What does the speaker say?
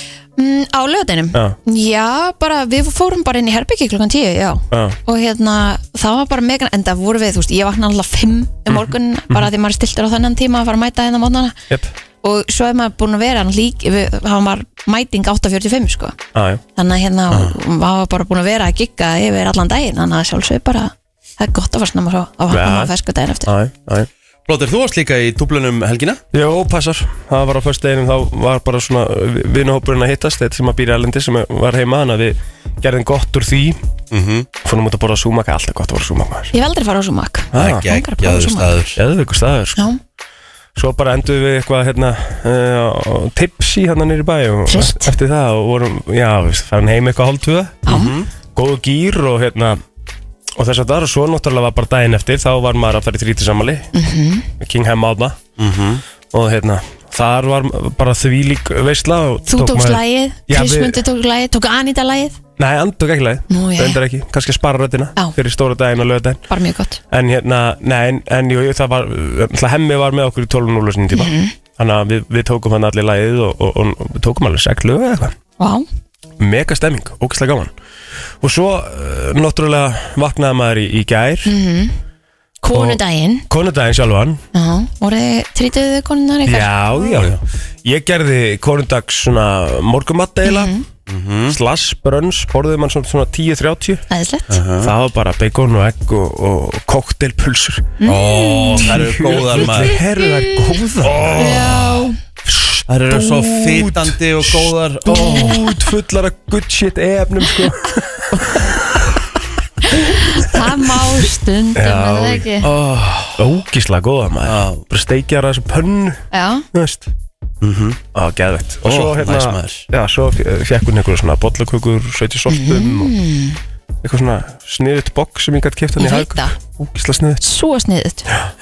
Mm, á löðinum? Já. Já, bara við fórum bara inn í herbyggi klukkan tíu, já. Já, Og hérna, það var bara mega, en það voru við, þú veist, ég vakna alltaf fimm Mhm. um morgun, bara því maður er stiltur á þennan tíma að fara að mæta hérna mótnana. jöp Og svo er maður búin að vera hann lík, við, hafa maður mæting 8.45, sko. Já, já Þannig að hérna, Ah. maður var bara búin að vera að gigga yfir allan daginn, þannig að sjálfsög bara, það er gott að fara snemma svo og Já. hann maður fersku daginn eftir. Já, já, já Blóttir, þú varst líka í dúblunum um helgina Jó, passar. Það var á fyrst deginum, þá var bara svona vinnahópurinn að hittast, þetta sem að býra erlendi sem var heima, þannig að við gerðum gott úr því, mm -hmm. fórum út að borða súmaka, alltaf gott að borða súmaka maður. Ég vil aldrei fara á súmak. Það Ah, er langar að prófa geggjaður svona. staður Eðvöku staður, sko. Já, Svo bara endur við eitthvað, hérna, uh, tipsi hérna nýri bæ og Flott. eftir það og vorum, já, veist, farin heim eitthvað hálftuða, já, Mhm. góðu gýr og hérna, og þess að það er svo náttúrulega var bara daginn eftir, þá var maður að fara í trítisamali, mm Mhm. -hmm. King Hem Átna, og hérna, þar var bara því lík veistla og Þú tók tókst maður- lagið, Já, við- Krismundi tók lagið, tók Anita lagið, Nei, andug ekki leið, Nú, já. reyndar ekki, kannski að spara röddina Já. fyrir stóra daginn og lögadaginn bara mjög gott. En hérna, nei, en, en jú, jú, það var, það hemmi var með okkur í 12.0 sinni tíma Mhm. Þannig að við, við tókum hann allir lagið og, og, og, og við tókum alveg seklu eða eitthvað Vá, Mega stemming, ógæslega gaman Og svo, uh, náttúrulega, vaknaði maður í, í gær konudaginn. Konudaginn sjálfan Já, voru þið, trýtuðu þið konunar eitthvað? Já, já, já Ég gerði konundags svona morgumatt eiginlega Mhm. Slass, brönns, borðið mann svona, svona 10.30 Æðislegt. Það var bara bacon og egg og, og koktelpulsur Ó, það eru góðar maður Herru, það er góðar oh. Já. Það eru svo fýtandi og góðar Ó, Út fullar af good shit efnum sko. Það má stundum, Já. er það ekki? Ógísla góða maður Já. Bara steikja þar þessu pönnu Já, Þú veist Á, geðveitt Og Mhm. Ó, svo næs hérna maður. Já, svo fekk hún einhverju svona bollakökur Sveiti sortum og eitthvað svona sniðut box sem ég gætt kæft hann í Ég veit hag það. Ógísla sniðut svo sniðut.